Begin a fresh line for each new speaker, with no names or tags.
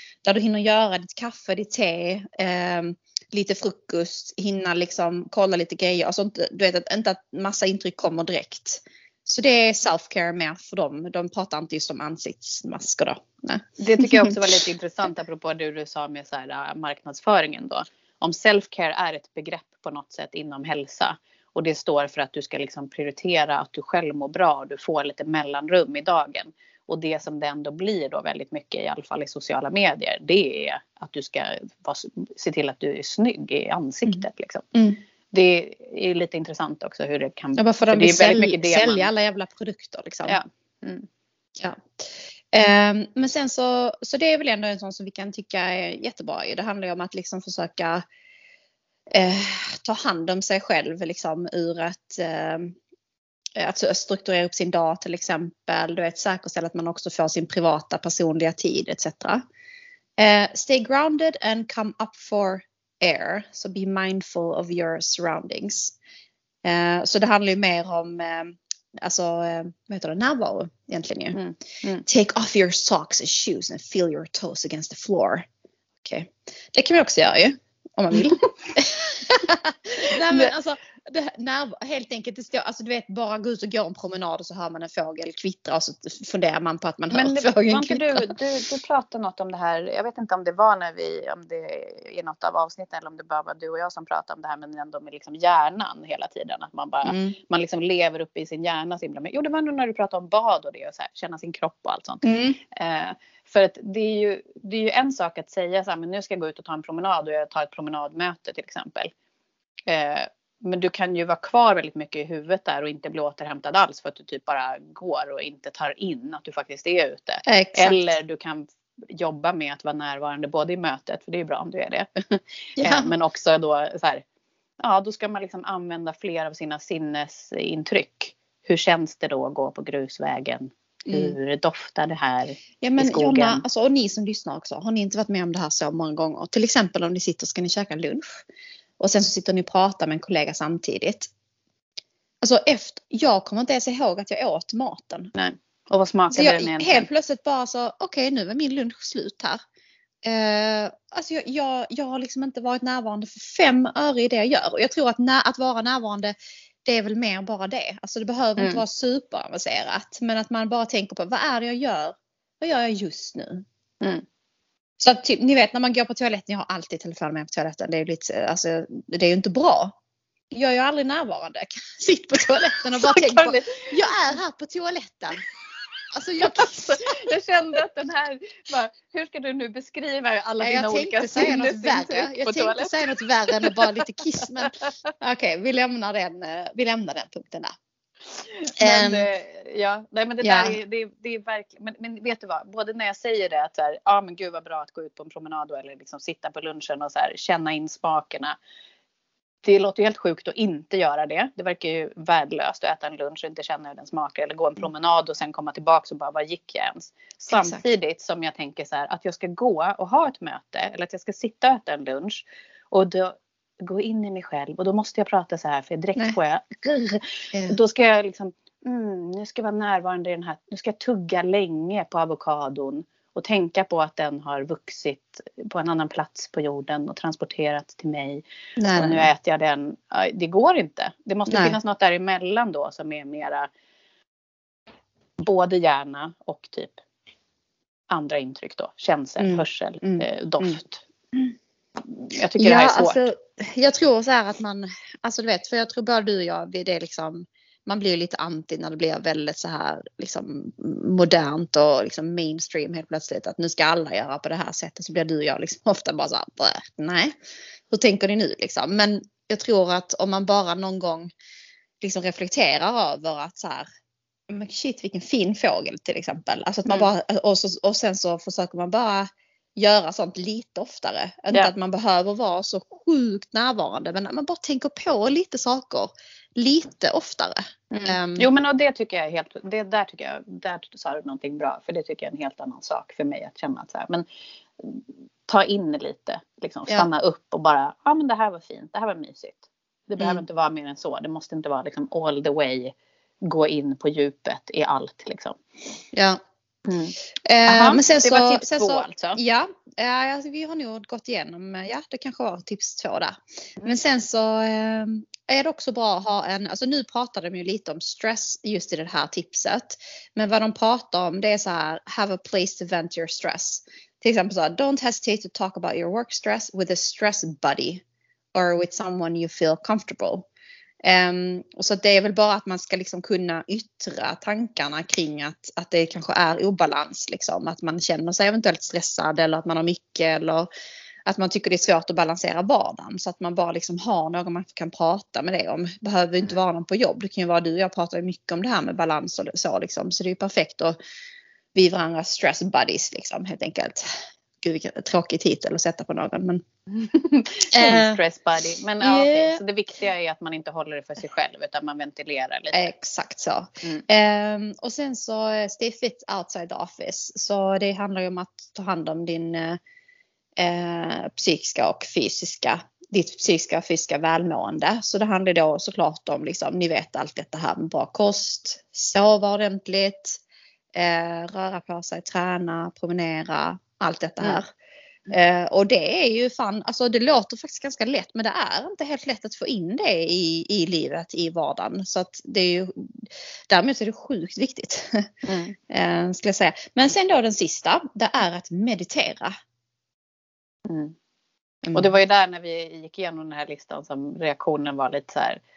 Där du hinner göra ditt kaffe, ditt te, eh, lite frukost, hinna liksom kolla lite grejer. Alltså inte, du vet, inte att massa intryck kommer direkt. Så det är self-care mer för dem. De pratar inte just om ansiktsmasker då. Nej.
Det tycker jag också var lite intressant apropå det du sa med så här, äh, marknadsföringen då. Om self-care är ett begrepp på något sätt inom hälsa och det står för att du ska liksom prioritera att du själv mår bra och du får lite mellanrum i dagen. Och det som det ändå blir då väldigt mycket i alla fall i sociala medier det är att du ska vara, se till att du är snygg i ansiktet. Mm. Liksom. Mm. Det är lite intressant också hur det kan...
Ja, för de vill sälj, sälja man... alla jävla produkter liksom.
Ja. Mm.
ja. Ehm, men sen så, så det är väl ändå en sån som vi kan tycka är jättebra. Det handlar ju om att liksom försöka eh, ta hand om sig själv liksom ur att eh, att strukturera upp sin dag till exempel. Du vet, säkerställa att man också får sin privata personliga tid etc. Uh, eh, stay grounded and come up for air. So be mindful of your surroundings. Uh, så det handlar ju mer om uh, alltså, uh, vad heter det, närvaro egentligen ju. Mm. Mm. Take off your socks and shoes and feel your toes against the floor. Okay. Det kan man också göra ju. Om man vill. Nej men alltså när, helt enkelt, det står, alltså du vet bara gå ut och gå en promenad och så hör man en fågel kvittra och så funderar man på att man
Men
hör fågeln
kvittra. Du, du, du pratade något om det här, jag vet inte om det var när vi, om det i något av avsnitten eller om det bara var du och jag som pratade om det här men ändå med liksom hjärnan hela tiden. Att man bara, mm. man liksom lever uppe i sin hjärna så himla mycket. Jo det var nog när du pratade om bad och det och så här, känna sin kropp och allt sånt.
Mm.
Eh, för att det är ju, det är ju en sak att säga så här, men nu ska jag gå ut och ta en promenad och jag tar ett promenadmöte till exempel. Eh, men du kan ju vara kvar väldigt mycket i huvudet där och inte bli återhämtad alls för att du typ bara går och inte tar in att du faktiskt är ute.
Exakt.
Eller du kan jobba med att vara närvarande både i mötet, för det är bra om du är det. Ja. Eh, men också då så här, ja då ska man liksom använda fler av sina sinnesintryck. Hur känns det då att gå på grusvägen? Mm. Hur doftar det här
ja, men
i skogen?
Jonna, alltså, och ni som lyssnar också, har ni inte varit med om det här så många gånger? Till exempel om ni sitter och ska ni käka lunch och sen så sitter ni och pratar med en kollega samtidigt. Alltså efter, jag kommer inte ens ihåg att jag åt maten.
Nej. Och vad smakade
jag,
den egentligen?
Helt plötsligt bara så, okej okay, nu är min lunch slut här. Uh, alltså jag, jag, jag har liksom inte varit närvarande för fem öre i det jag gör. Och jag tror att när, att vara närvarande det är väl mer bara det. Alltså det behöver mm. inte vara superavancerat. Men att man bara tänker på vad är det jag gör? Vad gör jag just nu?
Mm.
Så att, typ, ni vet när man går på toaletten, jag har alltid telefonen med på toaletten. Det är ju lite, alltså, det är ju inte bra. Jag är ju aldrig närvarande. Sitt på toaletten och bara tänk på, jag är här på toaletten.
Alltså jag, alltså, jag kände att den här, bara, hur ska du nu beskriva alla dina olika
sinnesintryck Jag tänkte säga något värre än bara lite kiss. Men okej, okay, vi, lämnar den, eh, vi lämnar den punkten där.
Men, um, ja, nej men det ja. där är, det, det är verkligen, men, men, vet du vad, både när jag säger det att så här, ja men gud vad bra att gå ut på en promenad eller liksom sitta på lunchen och så här, känna in smakerna. Det låter ju helt sjukt att inte göra det. Det verkar ju värdelöst att äta en lunch och inte känna hur den smakar eller gå en mm. promenad och sen komma tillbaka och bara vad gick jag ens? Samtidigt Exakt. som jag tänker så här att jag ska gå och ha ett möte eller att jag ska sitta och äta en lunch och då gå in i mig själv och då måste jag prata så här för direkt Nej. får jag yeah. Då ska jag liksom mm, nu ska jag vara närvarande i den här, nu ska jag tugga länge på avokadon och tänka på att den har vuxit på en annan plats på jorden och transporterats till mig. Nej, och nu äter jag den. Det går inte. Det måste nej. finnas något däremellan då som är mera både hjärna och typ andra intryck då. Känsel, mm. hörsel, mm. Eh, doft. Mm. Jag tycker ja, det här är svårt. Alltså,
jag tror så här att man, alltså du vet, för jag tror både du och jag, det är liksom, man blir lite anti när det blir väldigt så här liksom modernt och liksom mainstream helt plötsligt. Att nu ska alla göra på det här sättet. Så blir du och jag liksom ofta bara så här, nej, hur tänker ni nu liksom? Men jag tror att om man bara någon gång liksom reflekterar över att så här, men shit vilken fin fågel till exempel. Alltså att man mm. bara, och, så, och sen så försöker man bara göra sånt lite oftare. Inte
Ja.
att man behöver vara så sjukt närvarande men man bara tänker på lite saker lite oftare. Ehm,
Jo men och det tycker jag är helt, det där tycker jag, där sa du någonting bra. För det tycker jag är en helt annan sak för mig att känna att så här, men mm, ta in lite, liksom
Ja.
stanna upp och bara, ja men det här var fint, det här var mysigt. Det behöver
Mm.
inte vara mer än så, det måste inte vara liksom all the way, gå in på djupet i allt liksom.
ja.
Mm.
Eh,
Aha,
men sen
det
så,
var tips
sen
två
så,
alltså.
Ja, eh, alltså, vi har nog gått igenom, eh, ja det kanske var tips två där.
Mm.
Men sen så eh, är det också bra att ha en, alltså nu pratade de ju lite om stress just i det här tipset. Men vad de pratar om det är så här, have a place to vent your stress. Till exempel så här, don't hesitate to talk about your work stress with a stress buddy. Or with someone you feel comfortable. Um, och så det är väl bara att man ska liksom kunna yttra tankarna kring att, att det kanske är obalans. Liksom. Att man känner sig eventuellt stressad eller att man har mycket eller att man tycker det är svårt att balansera vardagen. Så att man bara liksom har någon man kan prata med det om. Behöver inte vara någon på jobb. Det kan ju vara du och jag pratar mycket om det här med balans och så liksom. Så det är ju perfekt att vi är varandras stress buddies liksom helt enkelt. Gud vilken tråkig titel att sätta på någon men Eh,
Stress buddy. Men ja,
yeah.
så det viktiga är att man inte håller det för sig själv utan man ventilerar lite.
Exakt så.
Mm.
Ehm, och sen så eh, stay fit outside office. Så det handlar ju om att ta hand om din eh, eh, psykiska och fysiska ditt psykiska och fysiska välmående. Så det handlar då såklart om, liksom, ni vet allt detta här med bra kost, sova ordentligt, eh, röra på sig, träna, promenera, allt detta här. Eh, och det är ju fan, alltså det låter faktiskt ganska lätt men det är inte helt lätt att få in det i, i livet, i vardagen. Så att det är ju, däremot är det sjukt viktigt.
Mm.
eh, skulle jag säga. Men sen då den sista, det är att meditera.
Mm.
Mm.
Och det var ju där när vi gick igenom den här listan som reaktionen var lite så här.